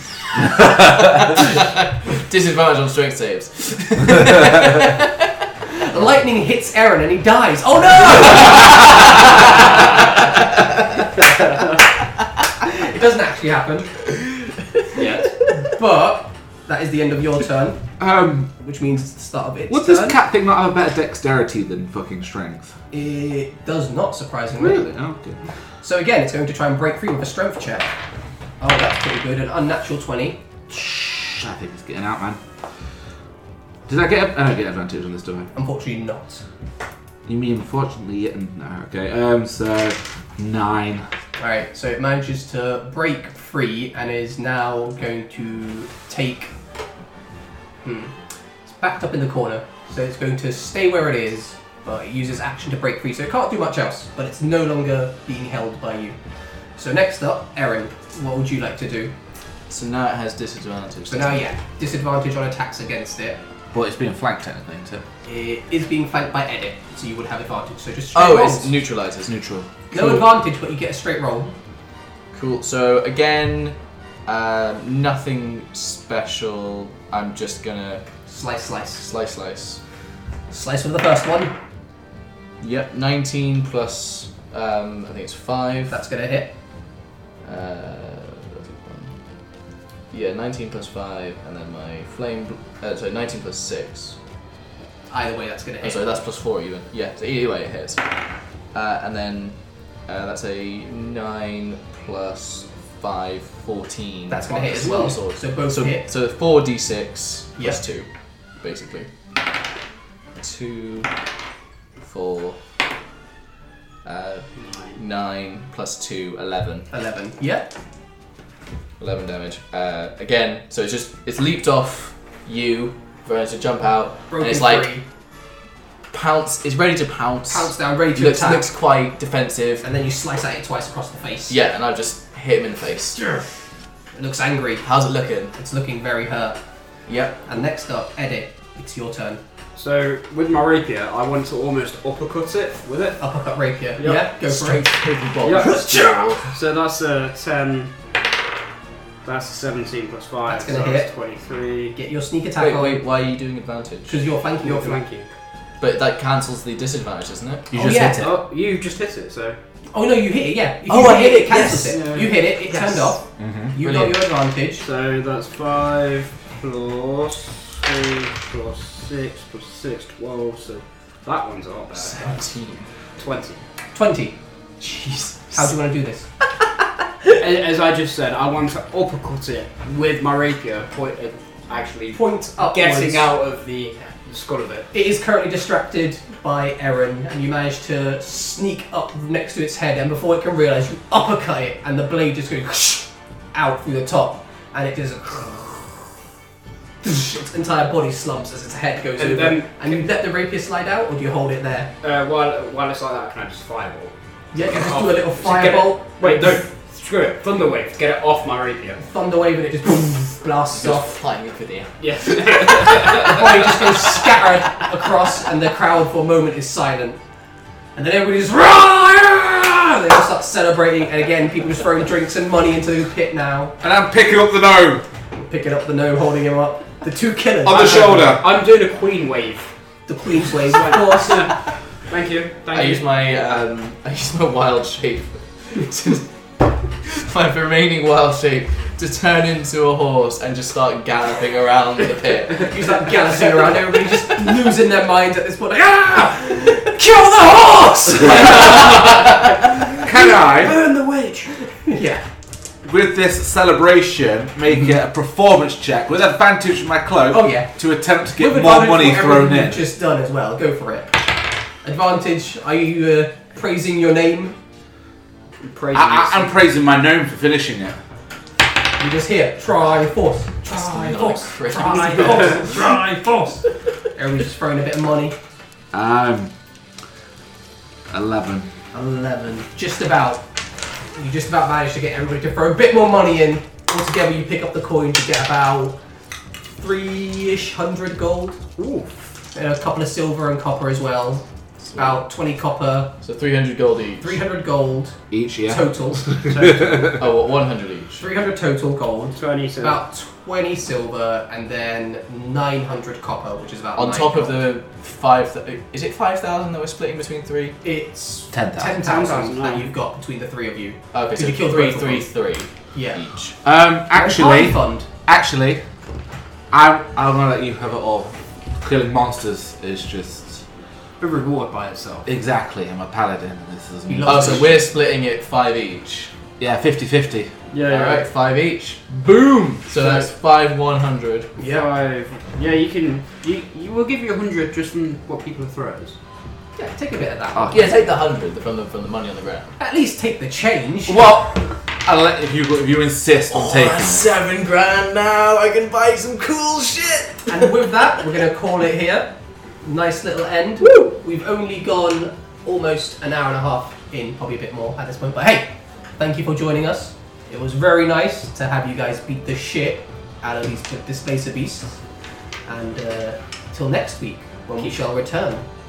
Disadvantage on strength saves. The lightning hits Aaron, and he dies. Oh no! it doesn't actually happen, Yes. but that is the end of your turn, Um, which means it's the start of its would turn. this cat thing not have better dexterity than fucking strength? It does not, surprisingly. Really? Oh, Okay. So again, it's going to try and break through with a strength check. Oh, that's pretty good. An unnatural 20. Shh, I think it's getting out, man. Did I get? A, I don't get advantage on this, do I? Unfortunately, not. You mean unfortunately? yeah, No. Okay. Um. So Nine. Alright, so it manages to break free and is now going to take. Hmm. It's backed up in the corner, so it's going to stay where it is, but it uses action to break free, so it can't do much else, but it's no longer being held by you. So next up, Erin, what would you like to do? So now it has disadvantage. So now, yeah, disadvantage on attacks against it. Well, it's being flanked technically, isn't it? It is being flanked by Edit, so you would have advantage. So just straight Oh, rolls. it's neutralizes. It's neutral. no advantage, but you get a straight roll. Cool. So again, um, nothing special. I'm just gonna Slice, slice. slice, slice. Slice with the first one. Yep, 19 plus. Um, I think it's five. That's gonna hit. Uh, yeah, 19 plus 5, and then my flame. Bl- uh, sorry, 19 plus 6. Either way, that's gonna Oh, hit. sorry, that's plus 4 even. Yeah, so either way it hits. Uh, and then uh, that's a 9 plus 5, 14. That's gonna hit as well. Sword. So both so, hit. So 4d6 Yeah. plus 2, basically. 2, 4, uh, 9 plus 2, 11. 11. Yeah. 11 damage. Uh, again, so it's just, it's leaped off you, ready to jump out, and Broken it's like, three. pounce, it's ready to pounce. Pounce down, ready to looks, attack. looks quite defensive. And then you slice at it twice across the face. Yeah, and I just hit him in the face. It looks angry. How's it looking? It's looking very hurt. Yep. And next up, Edit, it's your turn. So with my rapier, I want to almost uppercut it with it. Uppercut rapier. Yeah. Yeah, go for it. Heavy bomb. Yeah. Still. So that's a ten. That's a seventeen plus five. That's gonna so hit. That's Twenty-three. Get your sneak attack Wait, on. wait, why are you doing advantage? Because you're flanking. You're with them. flanking. But that cancels the disadvantage, doesn't it? You Oh, just yeah. hit it. Oh, you just hit it. So Oh no, you hit it, yeah. If Oh, you I hit it, it, cancels yes. it. Yeah. You hit it, it Yes. turned off. Mm-hmm. You Brilliant. got your advantage. so that's five plus three plus six plus six twelve. So that one's a Oh. lot better. 17. Twenty. 20. Jesus. How do you want to do this? A- As I just said, I want to uppercut it with my rapier, point, uh, actually Point up. getting out of the skull of it. It is currently distracted by Eren, and you manage to sneak up next to its head, and before it can realise, you uppercut it, and the blade just goes out through the top, and it just. Its entire body slumps as its head goes And over. then- and you let the rapier slide out, or do you hold it there? Uh, while, while it's like that, can I just fireball? Yeah, you just Oh, do a little just get it- fireball. Wait, no, screw it. Thunder wave, get it off my rapier. Thunder wave, and it just blasts Just off. flying up in the air. Yes. The body just goes scattered across, and the crowd for a moment is silent. And then everybody just roar! They all start celebrating, and again, people just throwing drinks and money into the pit now, And I'm picking up the gnome picking up the gnome, holding him up. The two killers. on the shoulder. I'm doing a queen wave. The Queen's Ways, of course. Thank you. Thank I you. use my um, I use my wild shape, to, my remaining wild shape, to turn into a horse and just start galloping around the pit. You start galloping around, everybody just losing their minds at this point. Like, ah! Kill the horse! Can I, Burn the witch! Yeah. with this celebration, make it a performance check with advantage from my cloak Mm-hmm. Oh, yeah. to attempt to get With more advantage money for thrown everything in? you've Just done as well. Go for it. Advantage. Are you uh, praising your name? praising I, I, Ah, I'm praising my gnome for finishing it. You just hear try force, try not force, crazy. try force, try force. Everyone's just throwing a bit of money. Um, eleven. Eleven, just about. You just about managed to get everybody to throw a bit more money in. Altogether, you pick up the coin to get about three-ish hundred gold, Ooh. and a couple of silver and copper as well. It's about twenty copper, So 300 gold each. three hundred gold Each year. total. Oh, well, 100 each. three hundred total gold. Twenty. So About twenty silver, and then nine hundred copper, which is about On nine top of gold. the five, th- is it 5,000 that we're splitting between three? It's 10,000. 10,000 that Wow. you've got between the three of you. Oh, Okay, Did so you kill three, the three, rifle? three Yeah. each. Um, Oh, Party actually, fund. actually, I'm, I'm gonna let you have it all. Killing monsters is just a reward by itself. exactly. I'm a paladin. This is You Oh, love so we're splitting it five each. yeah, 50-50. Yeah. All right, five each. Boom. So that's five 100. Yeah. Five. Yeah, you can. You, you will give you a hundred just from what people throws. Yeah, take a bit of that. Ah. Yeah, take the hundred from the from the money on the ground. At least take the change. Well, I'll let, if you if you insist Oh, on taking it. seven grand now. I can buy some cool shit. And with that, we're going to call it here. Nice little end. We've only gone almost an hour and a half in, probably a bit more at this point. But hey, thank you for joining us. It was very nice to have you guys beat the shit out of these displacer beasts. And uh, till next week, when we shall return.